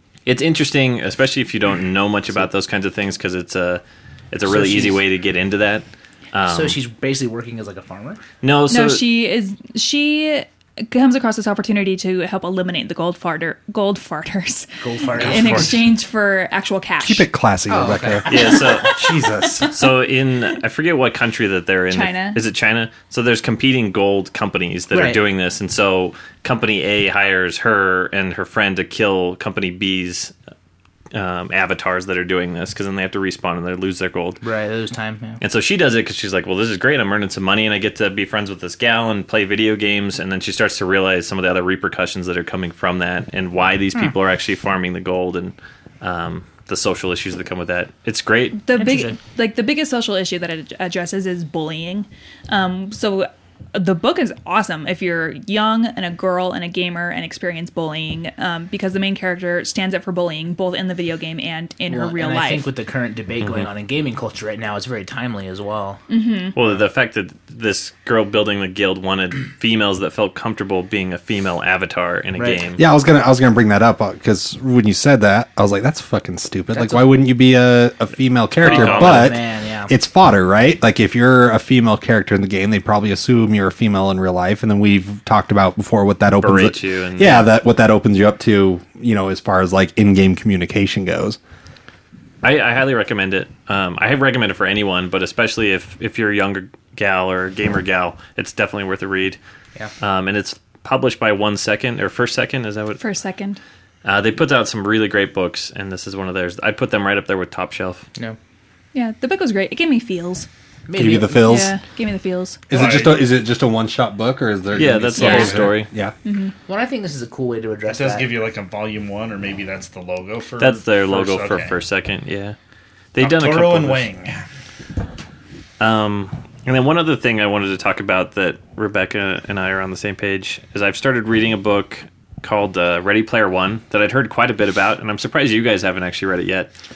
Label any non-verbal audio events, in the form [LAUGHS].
It's interesting, especially if you don't know much about those kinds of things, because it's a it's a So really easy she's- way to get into that. so she's basically working as like a farmer. No, so no, she is she comes across this opportunity to help eliminate the gold farter gold farters Gold farmer. [LAUGHS] in exchange for actual cash. Keep it classy, Rebecca. yeah, so [LAUGHS] Jesus. so in I forget what country that they're in. China. Is it China? So there's competing gold companies that are Right. doing this, and so company A hires her and her friend to kill company B's um, avatars that are doing this because then they have to respawn and they lose their gold. Right. It was time. Yeah. And so she does it because she's like, well, this is great. I'm earning some money and I get to be friends with this gal and play video games. And then she starts to realize some of the other repercussions that are coming from that and why these people are actually farming the gold and um, the social issues that come with that. It's great. the big Interesting. like the biggest social issue that it addresses is bullying um, so the book is awesome if you're young and a girl and a gamer and experience bullying um, because the main character stands up for bullying both in the video game and in Well, her real and I life think with the current debate going Mm-hmm. on in gaming culture right now, it's very timely as well. Mm. Well, the fact that this girl building the guild wanted females that felt comfortable being a female avatar in a Right. game. Yeah, I was gonna I was gonna bring that up because when you said that, I was like, "That's fucking stupid. like, a- why wouldn't you be a, a female character?" common. but Man, yeah. it's fodder, right? Like, if you're a female character in the game, they probably assume you're a female in real life, and then we've talked about before what that opens Berate you and- yeah, that what that opens you up to, you know, as far as like in-game communication goes. I, I highly recommend it. Um, I recommend it for anyone, but especially if, if you're a younger gal or a gamer gal, it's definitely worth a read. Yeah. Um, and it's published by One Second or First Second. Is that what? for a second Uh, they put out some really great books, and this is one of theirs. I'd put them right up there with Top Shelf. No. yeah the book was great it gave me feels Maybe Give you the fills. yeah gave me the feels Is it just a, is it just a one-shot book, or is there? Yeah, gonna be that's the Yeah. whole sequels? story. Yeah, Well, I think this is a cool way to address It does that. give you like a volume one, or maybe that's the logo for. That's their first, logo for okay. First Second. Yeah, they've done a Toro couple. and of- Wang. And then one other thing I wanted to talk about that Rebecca and I are on the same page is I've started reading a book called uh, Ready Player One that I'd heard quite a bit about, and I'm surprised you guys haven't actually read it yet.